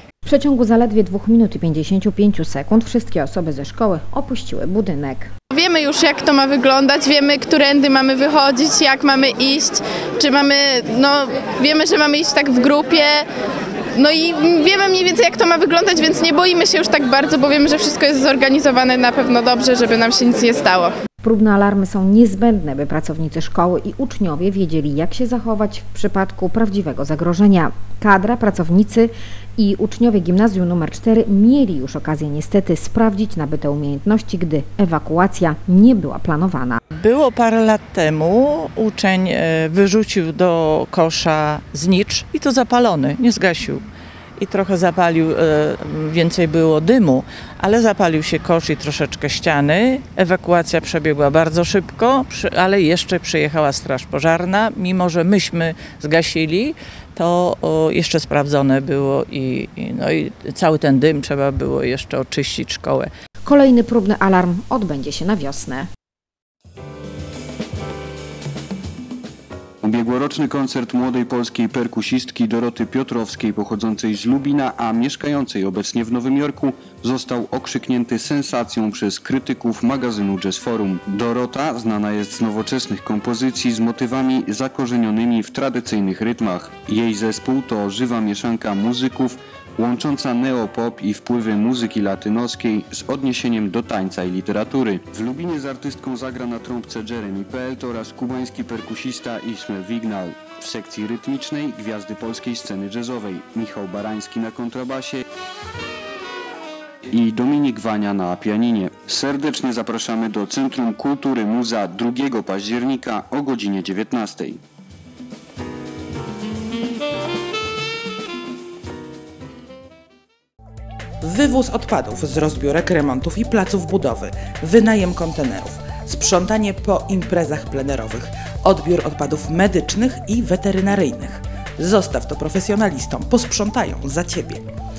W przeciągu zaledwie 2 minut i 55 sekund wszystkie osoby ze szkoły opuściły budynek. Wiemy już jak to ma wyglądać, wiemy którędy mamy wychodzić, jak mamy iść, czy mamy, no wiemy, że mamy iść tak w grupie, no i wiemy mniej więcej jak to ma wyglądać, więc nie boimy się już tak bardzo, bo wiemy, że wszystko jest zorganizowane na pewno dobrze, żeby nam się nic nie stało. Próbne alarmy są niezbędne, by pracownicy szkoły i uczniowie wiedzieli, jak się zachować w przypadku prawdziwego zagrożenia. Kadra, pracownicy i uczniowie gimnazjum nr 4 mieli już okazję niestety sprawdzić nabyte umiejętności, gdy ewakuacja nie była planowana. Było parę lat temu, uczeń e, wyrzucił do kosza znicz i to zapalony, nie zgasił. I trochę zapalił, e, więcej było dymu, ale zapalił się kosz i troszeczkę ściany. Ewakuacja przebiegła bardzo szybko, ale jeszcze przyjechała straż pożarna. Mimo, że myśmy zgasili, to jeszcze sprawdzone było i, no i cały ten dym trzeba było jeszcze oczyścić szkołę. Kolejny próbny alarm odbędzie się na wiosnę. Ubiegłoroczny koncert młodej polskiej perkusistki Doroty Piotrowskiej pochodzącej z Lubina, a mieszkającej obecnie w Nowym Jorku został okrzyknięty sensacją przez krytyków magazynu Jazz Forum. Dorota znana jest z nowoczesnych kompozycji z motywami zakorzenionymi w tradycyjnych rytmach. Jej zespół to żywa mieszanka muzyków łącząca neopop i wpływy muzyki latynoskiej z odniesieniem do tańca i literatury. W Lubinie z artystką zagra na trąbce Jeremy Pelt oraz kubański perkusista Ismael Wignal. W sekcji rytmicznej gwiazdy polskiej sceny jazzowej Michał Barański na kontrabasie i Dominik Wania na pianinie. Serdecznie zapraszamy do Centrum Kultury Muza 2 października o godzinie 19. Wywóz odpadów z rozbiórek, remontów i placów budowy, wynajem kontenerów, sprzątanie po imprezach plenerowych, odbiór odpadów medycznych i weterynaryjnych. Zostaw to profesjonalistom, posprzątają za Ciebie.